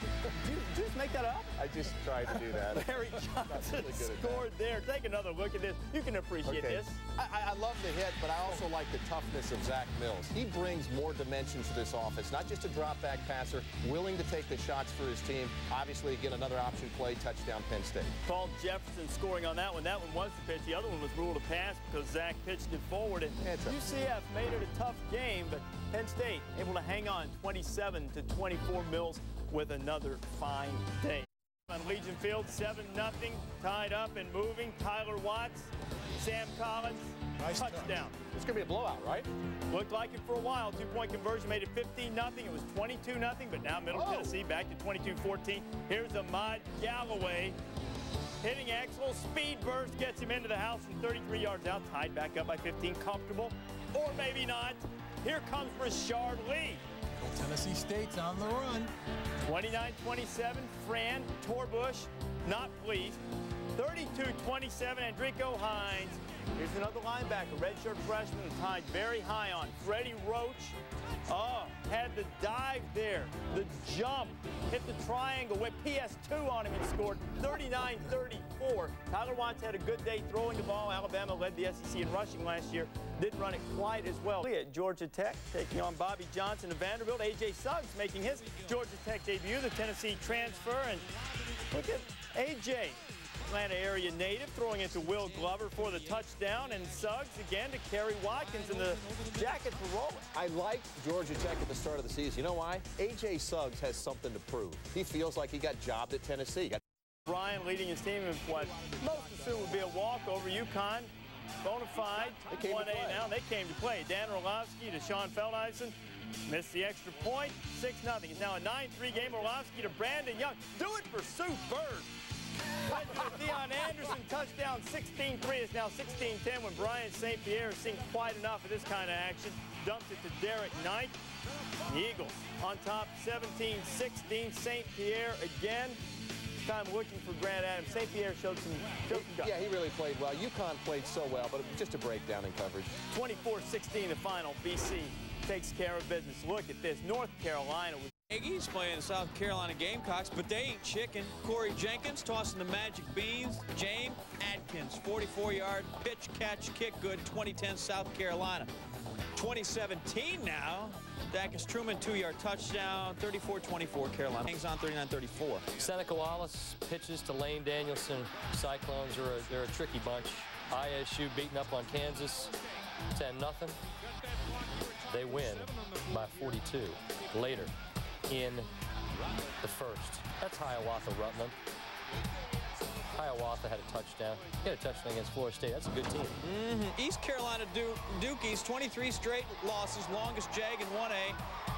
Did you, did you just make that up? I just tried to do that. Larry Johnson really good that. scored there. Take another look at this. You can appreciate Okay. this. I, I- I love the hit, but I also like the toughness of Zach Mills. He brings more dimension to this offense, not just a drop back passer, willing to take the shots for his team. Obviously, again, another option play, touchdown Penn State. Paul Jefferson scoring on that one. That one was the pitch. The other one was ruled a pass because Zach pitched it forward. And it's a- UCF made it a tough game, but Penn State able to hang on 27 to 24 Mills with another fine day. On Legion Field, 7-0, tied up and moving. Tyler Watts, Sam Collins, Nice touch. touchdown. It's going to be a blowout, right? Looked like it for a while. Two-point conversion made it 15 nothing. It was 22 nothing, but now Middle Oh. Tennessee back to 22-14. Here's Ahmad Galloway hitting Axel. Speed burst gets him into the house from 33 yards out. Tied back up by 15. Comfortable, or maybe not. Here comes Rashard Lee. Tennessee State's on the run. 29-27, Fran Torbush, not pleased. 32-27, Enrico Hines. Here's another linebacker, redshirt freshman, tied very high on. Freddie Roach. Oh, had the dive there, the jump, hit the triangle, went PS2 on him and scored 39-34. Tyler Watts had a good day throwing the ball. Alabama led the SEC in rushing last year. Didn't run it quite as well. At Georgia Tech, taking on Bobby Johnson of Vanderbilt. A.J. Suggs making his Georgia Tech debut, the Tennessee transfer. And look at A.J. Atlanta area native throwing into Will Glover for the touchdown and Suggs again to Kerry Watkins in the jacket for rolling. I like Georgia Tech at the start of the season. You know why? A.J. Suggs has something to prove. He feels like he got jobbed at Tennessee. Brian leading his team in what most assume would be a walkover. UConn, bona fide, They came to 1A play. now. They came to play. Dan Orlovsky to Sean Feldheisen. Missed the extra point, 6 0 It's now a 9-3 game. Orlovsky to Brandon Young. Do it for Sue Bird. Theon Anderson touchdown 16-3 is now 16-10 when Brian St. Pierre has seen quite enough of this kind of action. Dumped it to Derek Knight. The Eagles on top 17-16. St. Pierre again. Time looking for Grant Adams. St. Pierre showed some, showed some guts. Yeah, he really played well. UConn played so well, but just a breakdown in coverage. 24-16 the final. BC takes care of business. Look at this. North Carolina with Aggies playing the South Carolina Gamecocks, but they ain't chicken. Corey Jenkins tossing the magic beans. James Adkins, 44-yard pitch, catch, kick good, 2010 South Carolina. 2017 now. Dacus Truman, two-yard touchdown, 34-24 Carolina. Hangs on 39-34. Seneca Wallace pitches to Lane Danielson. Cyclones are a, they're a tricky bunch. ISU beating up on Kansas 10-0. They win by 42 later in the first. That's Hiawatha Rutland. Hiawatha had a touchdown. He had a touchdown against Florida State. That's a good team. Mm -hmm. East Carolina du Dukies, 23 straight losses, longest jag in 1A.